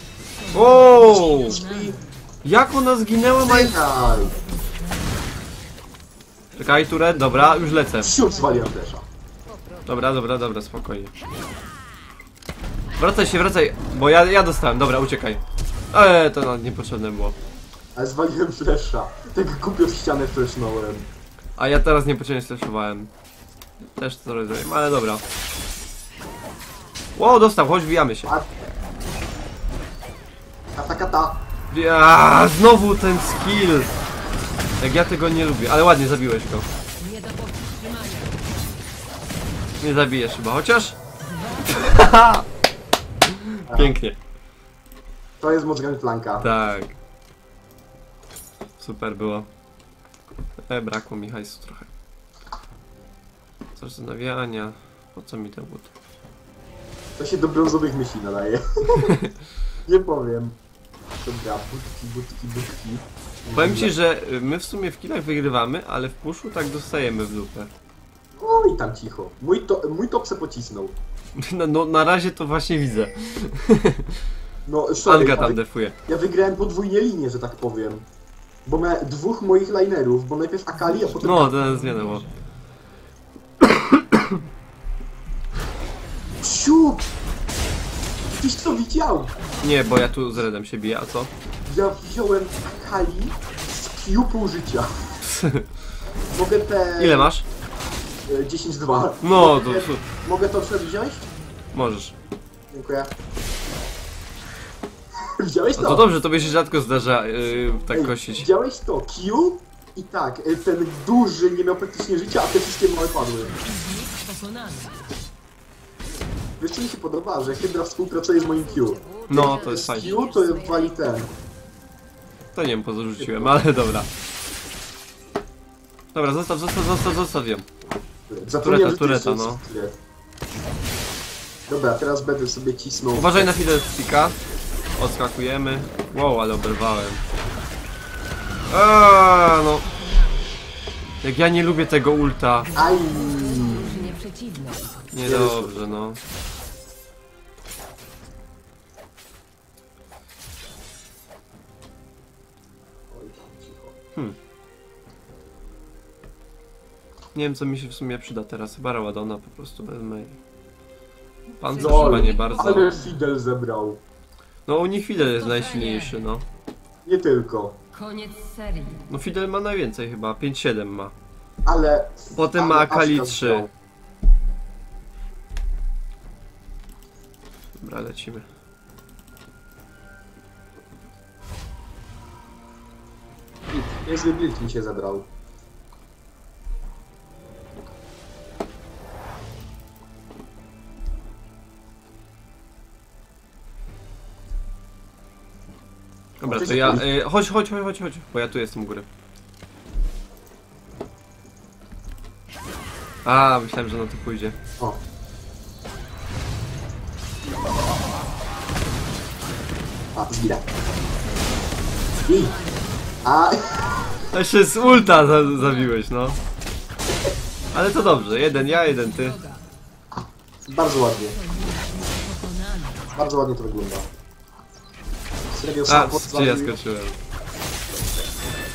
Wow! Jak ona zginęła, maj... Czekaj! Turet, dobra, już lecę. Ciup zwaliłem desza. Dobra, dobra, dobra, spokojnie. Wracaj się, wracaj, bo ja, ja dostałem, dobra, uciekaj. Eee, to nawet niepotrzebne było. Ale zwaliłem flesza. Tak głupio w ścianę flesznąłem. A ja teraz niepotrzebnie straszowałem. Też to rozumiem, ale dobra. Wow, dostał, chodź, wbijamy się. A... Kata kata. Ja, znowu ten skill! Jak ja tego nie lubię, ale ładnie zabiłeś go. Nie zabijesz chyba, chociaż... Pięknie. To jest moc gangplanka. Tak. Super było. E, brakło mi hajsu trochę. Coś do nawijania. Po co mi te buty? To się do brązowych myśli nadaje. nie powiem. Dobra, budki, budki, budki. Powiem ci, że y, my w sumie w kilach wygrywamy, ale w puszu tak dostajemy w dupę. O i tam cicho. Mój, to, mój top se pocisnął. No, no na razie to właśnie widzę. No, sorry, Anga tam defuje. ja wygrałem podwójnie linię, że tak powiem. Bo miałem dwóch moich linerów, bo najpierw Akali, a potem... No, to zmiana było. Siup! Ty Ktoś to widział! Nie, bo ja tu z Redem się biję, a co? Ja wziąłem Kali z Q pół życia. Mogę te... Ile masz? e, 10-2. No, to Mogę- to- Mogę to przed wziąć? możesz. Dziękuję. Widziałeś to? No to dobrze, tobie się rzadko zdarza yy, tak Ej, kosić. Widziałeś to? Q i tak, e, ten duży nie miał praktycznie życia, a te wszystkie małe padły. Wiesz co mi się podoba, że Hydra współpracuje z moim Q. No, to jest Z fajnie. Q to wali ten. To nie wiem po co rzuciłem, ale dobra. Dobra, zostaw, zostaw, zostaw, zostaw ją. Zapomniałem, że to tureta, jest no. Dobra, teraz będę sobie cisnął. Uważaj na fiddlesticka. Odskakujemy. Wow, ale oberwałem. Aaaa, no. Jak ja nie lubię tego ulta. Aj! Drużynie przeciwnej. Niedobrze, no. Cicho. Nie wiem co mi się w sumie przyda teraz. Chyba Rawadona po prostu bez mail. Pan Lol, chyba nie bardzo. Ale Fidel zebrał. No u nich Fidel jest najsilniejszy, no. Nie tylko. Koniec serii. No Fidel ma najwięcej chyba, 5-7 ma. Ale... Potem ale ma Akali Aska 3. zebrał. Dobra, lecimy. Niezły build mi się zebrał. Dobra, to ja. Y, chodź, chodź, chodź, chodź, chodź, bo ja tu jestem u góry. A, myślałem, że na to pójdzie. O. A, zginę. I. A, Jeszcze z ulta za, zabiłeś, no. Ale to dobrze, jeden ja, jeden ty. Bardzo ładnie. Bardzo ładnie to wygląda. Serio, A, czy ja skoczyłem.